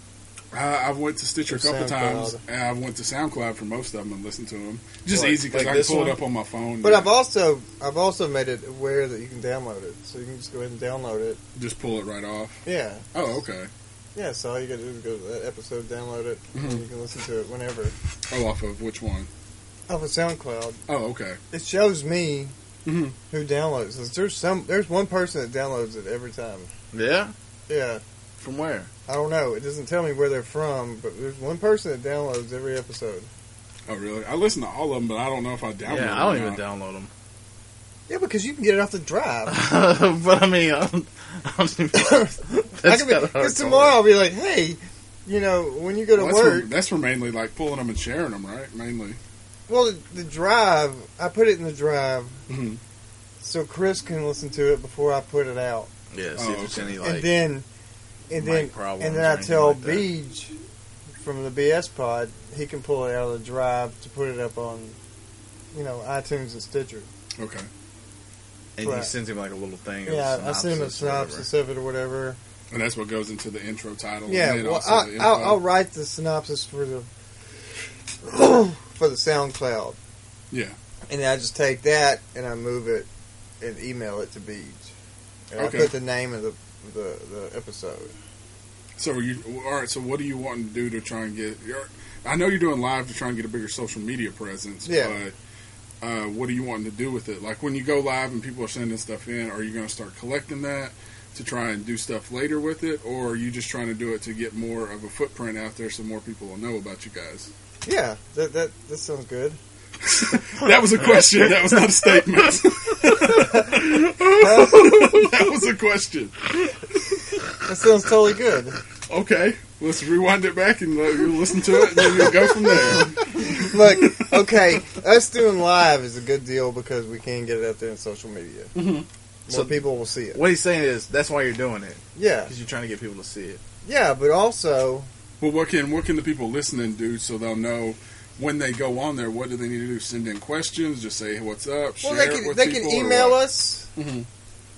Uh, I've went to Stitcher a Or couple times, SoundCloud. and I've went to SoundCloud for most of them and listened to them. Just Like- easy 'cause like easy this because I can pull one? it up on my phone. But and I've also I've also made it aware that you can download it, so you can just go ahead and download it. just pull it right off. Yeah, Oh, okay. yeah. So all you gotta do is go to that episode, download it, Mm-hmm. and you can listen to it whenever. Oh, off of which one? Off of SoundCloud, Oh, okay. it shows me Mm-hmm. Mhm. who downloads. This. There's some. There's one person that downloads it every time. Yeah. Yeah, From where? I don't know. It doesn't tell me where they're from, but there's one person that downloads every episode. Oh, really? I listen to all of them, but I don't know if I yeah, download. I them or don't even not. download them. Yeah, because you can get it off the drive. but I mean, I'm, I'm, I that's can be, kinda hard because to tomorrow I'll be like, hey, you know, when you go to Well, that's, work, for, that's for mainly like pulling them and sharing them, right? Mainly. Well, the, the drive, I put it in the drive Mm-hmm. Mhm. so Chris can listen to it before I put it out. Yeah. See Oh, if there's okay. any like. and then, and mic then, problems and then or I anything tell like that. Beej from the BS pod, he can pull it out of the drive to put it up on, you know, iTunes and Stitcher. Okay. and he Right. sends him like a little thing. of yeah, I send him a or whatever. synopsis of it or whatever. And that's what goes into the intro title. Yeah, And then well, also I, the info. I'll, I'll write the synopsis for the for the SoundCloud. Yeah. And I just take that and I move it and email it to Beads. And Okay. I put the name of the the, the episode. So are you all right? So what are you wanting to do to try and get? you're- I know you're doing live to try and get a bigger social media presence. Yeah. But uh, what are you wanting to do with it? Like when you go live and people are sending stuff in, are you going to start collecting that to try and do stuff later with it, or are you just trying to do it to get more of a footprint out there so more people will know about you guys? Yeah, that that that sounds good. That was a question. That was not a statement. that was a question. That sounds totally good. Okay, let's rewind it back and let you listen to it, and then you'll go from there. Look, okay, us doing live is a good deal because we can get it out there in social media. Mm-hmm. So So- people will see it. What he's saying is that's why you're doing it Yeah, because you're trying to get people to see it. yeah, but also Well, what can what can the people listening do so they'll know when they go on there? What do they need to do? Send in questions. Just say hey, what's up. Well, share they it can with they can people, or email what? us Mhm.